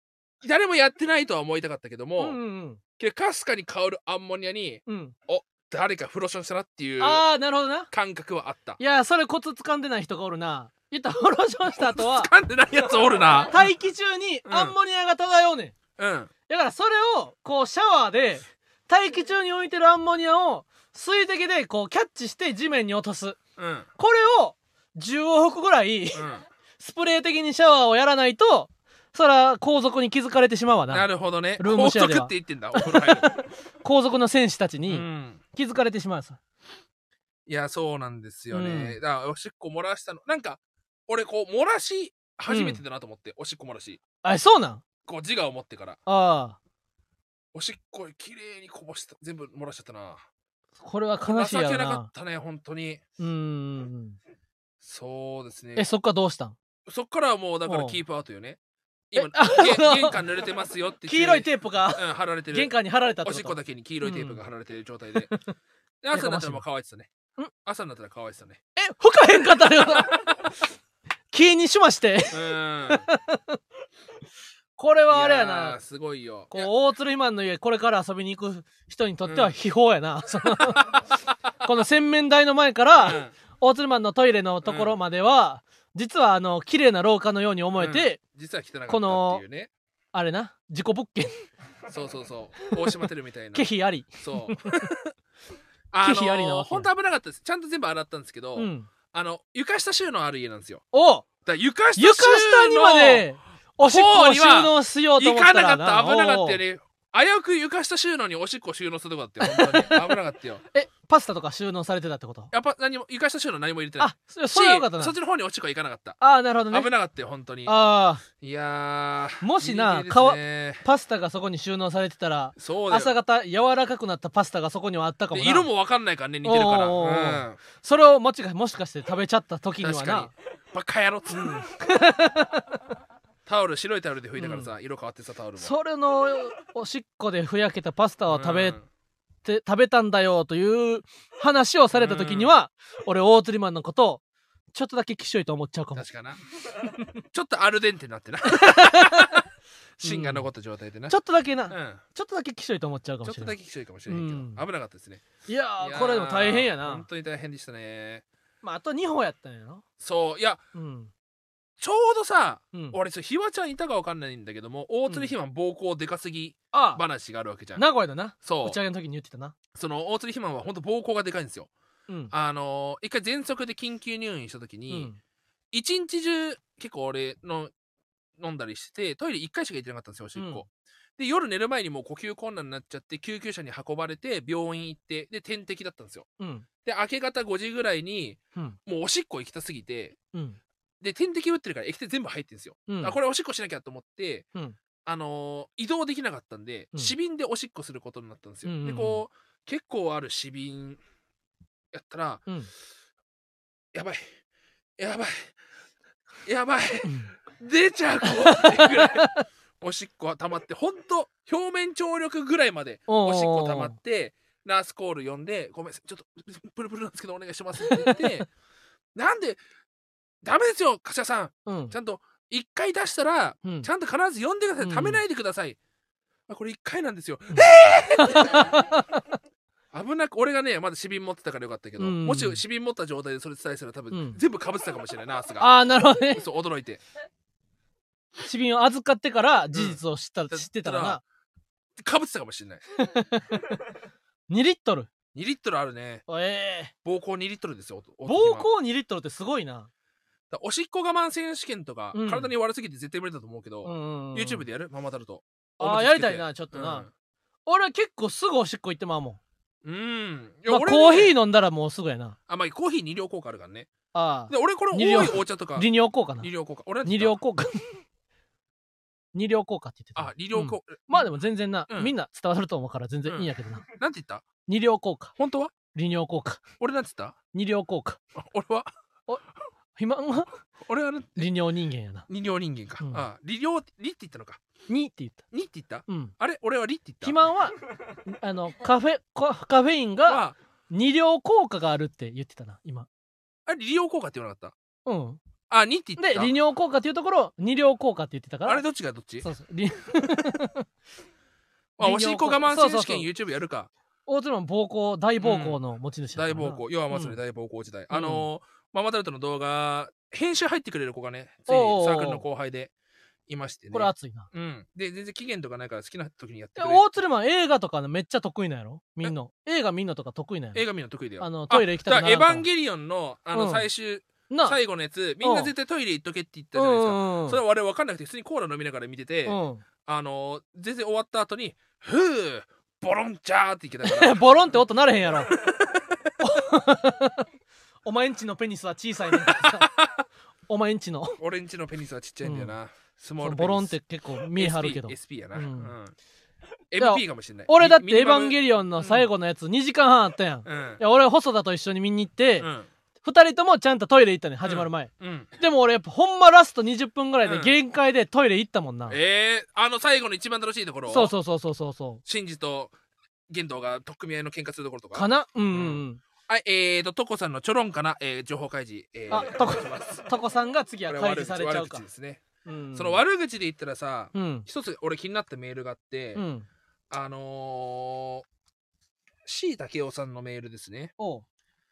誰もやってないとは思いたかったけどうんも、うんけどかすかに香るアンモニアにうんうん誰かフロションしたなっていうああなるほどな感覚はあったいやそれコツ掴んでない人がおるな言ったらフロションした後は掴んでないやつおるな待機中にうんアンモニアが漂うねん、うんだからそれをこうシャワーで待機中に置いてるアンモニアを水滴でこうキャッチして地面に落とすうんうんこれを10往復ぐらいスプレー的にシャワーをやらないとそら後続に気づかれてしまうわななるほどねルームシェアで法は則って言ってんだお風呂入 る後続の選手たちうにん気づかれてしまうさ、いやそうなんですよね、うだからおしっこ漏らしたのなんか俺こう漏らし初めてだなと思って、おしっこ漏らしあそうなんこう自我を持ってからああおしっこきれいにこぼした全部漏らしちゃったなこれは悲しいや情ろけなかっなたね本当にうーんそうですねえそっからどうしたんそっからはもうだからうんキープアウトよねえ今あ げその玄関濡れてますよって黄色いーテープがプ、うん、貼られてる玄関に貼られたっておこしっとこだけに黄色いテープが貼られてる状 態で。でん朝になったらもう乾いてたねうん。朝になったら乾いてたね。え、吹かへんかったよ。 気にしまして。 うーん。これはあれやいなー。すごいよ。こういや、大鶴肥満の家、これから遊びに行く人にとっては秘宝やな。 そのこの洗面台の前から、うん大鶴肥満のトイレのところまでは、実はあの、綺麗な廊下のように思えて、実は汚かったこのっていうね。あれな、自己物件、そうそうそう。大島テル みたいな気。費あり。 そう。あの忌避ありなわけやー、本当危なかったです。ちゃんと全部洗ったんですけどう、ん。あの、床下収納ある家なんですよ。おだから床下収納床下にまで、おしっこを収納しようと思行ったからなかった。危なかおっうたよね。危うく床下収納におしっこを収納するとこだったよ。本当に危なかったよ。え、パスタとか収納されてたってことやっぱ何も床下収納何も入れてない。あ、そそれはよかったなそっ。ちの方に落ちこはいかなかった、ああ、なるほどね危。なかったよ本当にああ。いやーもしなギリギリですねパスタがそこに収納されてたらそうだよ朝方柔らかくなったパスタがそこにはあったかもでな色もわかんないからね似てるからおーおーおーうんそれをもしかもしかして食べちゃった時には確かなにバカ野郎っつ タオル白いタオルで拭いたからさ、色変わってさタオルもそれのおしっこでふやけたパスタを食べんて、食べたんだよという話をされた時には、俺大釣りマンのことをちょっとだけきしょいと思っちゃうかも確かなちょっとアルデンテに なってな芯が残った状態でな、ちょっとだけな、うんちょっとだけきしょいと思っちゃうかちょもっしとれなだいけきしいかもしれへんけど、うん危なかったですねいやいーやーこれでも大変や本な当に大変でしたねまああと2本やったんやろそういやうんちょうどさうん俺そうひわちゃんいたかわかんないんだけども大鶴ひまん暴行でかすぎああ話があるわけじゃん名古屋だなそ打ち上うげの時に言ってたなその大鶴ひまんは本当暴行がでかいんですようんあのー一回喘息で緊急入院した時うにん一、日中結構俺の飲んだりしててトイレ一回しか行ってなかったんですよおしっこ、で夜寝る前にもう呼吸困難になっちゃって救急車に運ばれて病院行ってで点滴だったんですようんで明け方5時ぐらいにうんもうおしっこ行きたすぎてうんで点滴打ってるから液体全部入ってるんですようんあこれおしっこしなきゃと思って、うんあのー移動できなかったんで、うん市便でおしっこすることになったんですよ。うんうんうんでこう結構ある市便やったらうんやばいやばいやばい うん出ちゃうこうって ぐらいおしっこは溜まってほんと表面張力ぐらいまでおしっこ溜まってナースコール呼んで「ごめんなさいちょっとプルプルなんですけどお願いします」って言って なんでダメですよ柏さんうんちゃんと一回出したらうんちゃんと必ず読んでください。うんためないでください。あこれ1回なんですよ。えー 危なく、俺がね、まだ紙瓶持ってたからよかったけど、うんもし紙瓶持った状態でそれ伝えたら多分、うん全部かぶってたかもしれない、ナースが。ああ、なるほどね。そう、驚いて。市民を預かってから事実を知った、知ってたらな、かぶってたかもしれない。 2リットル。 2リットルあるね。ええ膀胱2リットルですよ。おお膀お胱2リットルってすごいな。だおしっこ我慢選手権とか、うん体に悪すぎて絶対無理だと思うけうど、ん。 YouTube。でやるママタルト。ああ、おむつやつりけてたいな、ちょっとな。うん俺は結構すぐおしっこ行ってまうもん。うん。いまあ、俺ねコーヒー飲んだらもうすぐやな。あ、まあ、コーヒー二量効果あるからね。あで、俺これ二両多いお茶とあ。か、利尿効果な二。量効果。俺なんて二言量った効果。 二量効果って言ってた。あ、二量うん効果。まあでも全然な、うんみんな伝わると思うから全然いいんやけどな。なんて言った二量効果、本当は利尿効果、俺なんて言っ二量効果。たあ 俺は肥満 は俺はなん利尿人間やな。二量人間か。うんあ、二量、リって言ったのか。にって言った。二って言ったうん。あれ俺はリって言った肥満は、 あの、カフェ、カカフェインがは、二量効果があるって言ってたな、今。あれ、利用効果って言わなかっうん。たあ、二って言で、った利尿効果っていうところ、二量効果って言ってたから。あれどっちがどっちそうそう。利利あ尿おしっこ我慢そうそう選手そう権 YouTube やるか。大津の膀胱、大膀胱の持ち主や大からな暴行。要はまさうにん大暴行時代。あのー、ママタルトの動画、編集入ってくれる子がね、ついおうおうおうサークルの後輩でいましてね。これ熱いな。うん。で、全然期限とかないから好きな時にやってえくれる。大鶴マン映画とかめっちゃ得意なんやろみんな。映画みんなとか得意なんやろ映画見るの得意だよ。あのトイレ行きたくなあらだんかかららエヴァンゲリオンの、あうの、ん最終、な最後のやつ、みんな絶対トイレ行っとけって言ったじゃないですか。うんうんうんそれは我々分かんなくて、普通にコーラ飲みながら見てて、あのー、全然終わった後に、ふぅ、ボロンチャーって言ってたかうらん。 ボロンって音なれへんやろ お前んちのペニスは小さいねんって さお前んちの俺んちのペニスはちっちゃいんだよな。スモールペニボスロンって結構見え張るけど SP, SP やな、ううんんい MP かもしれない俺だってミニエヴマァムンゲリオンの最後のやつ2時間半あったやんいうんや俺細田と一緒に見に行ってうん2人ともちゃんとトイレ行ったね始まる前うんでも俺やっぱほんまラスト20分ぐらいでうん限界でトイレ行ったもんなえー、あの最後の一番楽しいところそううそうそうそうそうそシンジと玄道が取っ組み合いの喧嘩するところとうかかなうんうんうんはいえーとトコさんのちょろんかな、えー情報開示、えー、あトコお願いしますタコさんが次はこれ開悪示され口ちゃう悪か口ですね、うんその悪口で言ったらさ、うん一つ俺気になったメールがあって、うんあのー、C 武雄さんのメールですねおう